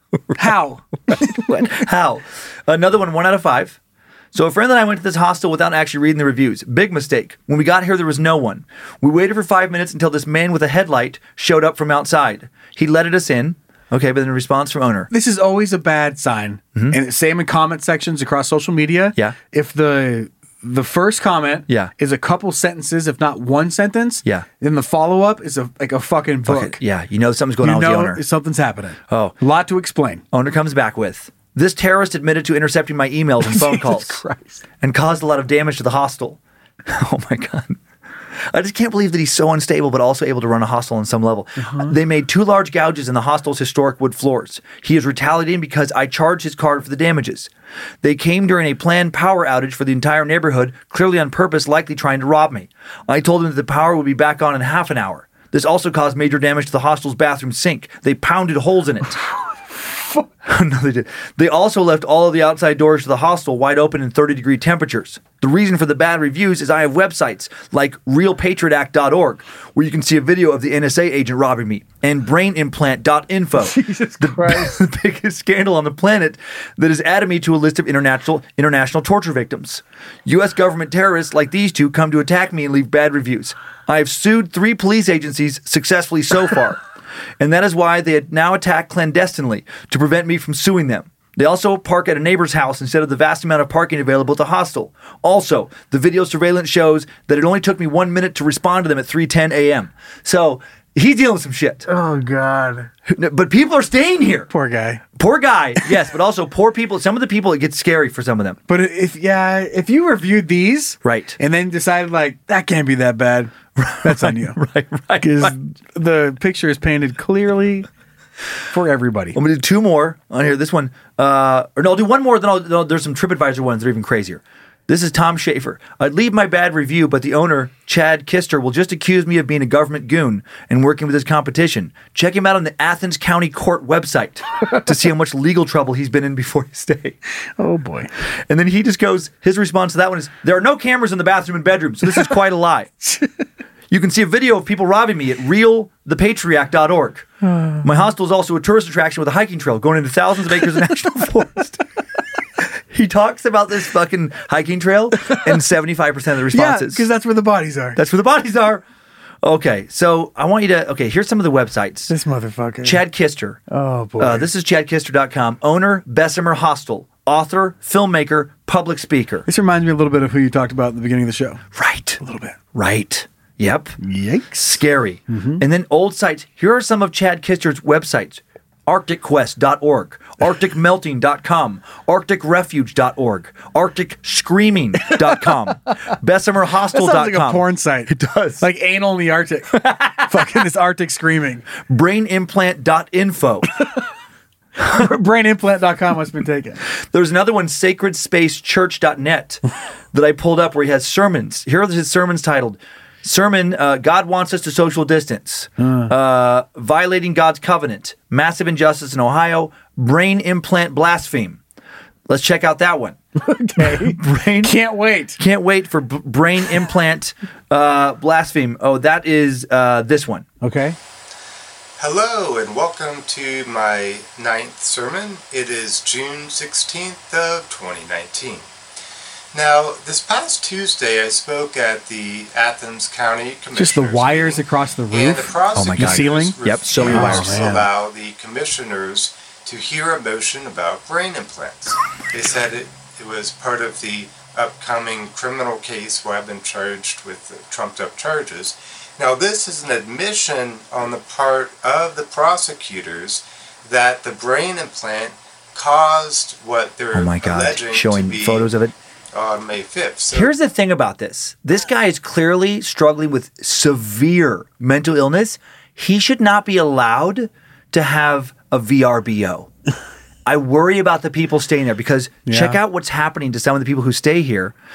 How? How? Another one, one out of five. So a friend and I went to this hostel without actually reading the reviews. Big mistake. When we got here, there was no one. We waited for five minutes until this man with a headlight showed up from outside. He letted us in. Okay, but then a response from owner. This is always a bad sign, and same in comment sections across social media. Mm-hmm. Yeah. If the the first comment Yeah. is a couple sentences, if not one sentence, Yeah. Then the follow up is a like a fucking book. Okay, yeah, you know something's going You on with the know owner. something's happening. Oh. a lot to explain. Owner comes back with this terrorist admitted to intercepting my emails and phone calls and caused a lot of damage to the hostel. Oh my God. I just can't believe that he's so unstable, but also able to run a hostel on some level. Uh, They made two large gouges in the hostel's historic wood floors. He is retaliating because I charged his card for the damages. They came during a planned power outage for the entire neighborhood, clearly on purpose, likely trying to rob me. I told him that the power would be back on in half an hour. This also caused major damage to the hostel's bathroom sink. They pounded holes in it. no, they did. They also left all of the outside doors to the hostel wide open in 30 degree temperatures. The reason for the bad reviews is I have websites like realpatriotact.org, where you can see a video of the NSA agent robbing me, and brainimplant.info. Jesus the, Christ. The biggest scandal on the planet that has added me to a list of international international torture victims. US government terrorists like these two come to attack me and leave bad reviews. I have sued three police agencies successfully so far. and that is why they now attack clandestinely to prevent me from suing them. They also park at a neighbor's house instead of the vast amount of parking available at the hostel. Also, the video surveillance shows that it only took me one minute to respond to them at 3:10 a.m. So He's dealing with some shit. Oh God, But people are staying here. poor guy. Poor guy, yes, but also poor people. Some of the people, it gets scary for some of them. But if yeah, if you reviewed these Right. and then decided like that can't be that bad, that's on you. Right, right. Because right. the picture is painted clearly for everybody. I'm gonna do two more on here. This one, uh, or no, I'll do one more. Then I'll, then I'll- there's some TripAdvisor ones that are even crazier. This is Tom Schaefer. I'd leave my bad review, but the owner, Chad Kister, will just accuse me of being a government goon and working with his competition. Check him out on the Athens County Court website to see how much legal trouble he's been in before his day. Oh boy. And then he just goes, his response to that one is, There are no cameras in the bathroom and bedroom, so this is quite a lie. you can see a video of people robbing me at realthepatriarch.org. My hostel is also a tourist attraction with a hiking trail going into thousands of acres of national forest. he talks about this fucking hiking trail, and 75% of the Yeah, responses. because that's where the bodies are. that's where the bodies are. Okay, so I want you to, okay, here's some of the websites. this motherfucker. Mm. Chad Kister. Oh, boy. Uh, this is chadkister.com. Owner, Bessemer Hostel. Author, filmmaker, public speaker. This reminds me a little bit of who you talked about at the beginning of the show. Right. A little bit. Right. Yep. Yikes. Mm-hmm. Scary. And then old sites. Here are some of Chad Kister's websites. ArcticQuest.org, ArcticMelting.com, ArcticRefuge.org, ArcticScreaming.com, That BessemerHostel.com. sounds like a porn site. It does. Like anal in the Arctic. Fucking this Arctic screaming. BrainImplant.info. Brainimplant.com must have been taken. There's another one, sacredspacechurch.net, that I pulled up where he has sermons. Here are his sermons titled Sermon uh, God Wants Us to Social Distance, uh, Violating God's Covenant, Massive Injustice in Ohio, Brain Implant Blaspheme. Let's check out that one. Okay. Brain. Can't wait. Can't wait for b- brain implant uh, blaspheme. Oh, that is uh, this one. Okay. Hello and welcome to my ninth sermon. It is June 16th of 2019. Now, this past Tuesday, I spoke at the Athens County Commissioners. Just the wires meeting, across the and the roof. Oh prosecutors Oh God. The ceiling? Yep, so many refused wires. to Oh, man. allow the commissioners to hear a motion about brain implants. they said it, it was part of the upcoming criminal case where I've been charged with trumped up charges. Now, this is an admission on the part of the prosecutors that the brain implant caused what they're Oh my God. alleging to Showing be photos of it. on May 5th. So Here's the thing about this this guy is clearly struggling with severe mental illness. He should not be allowed to have a VRBO. I worry about the people staying there because check out what's happening to some of the people who stay here.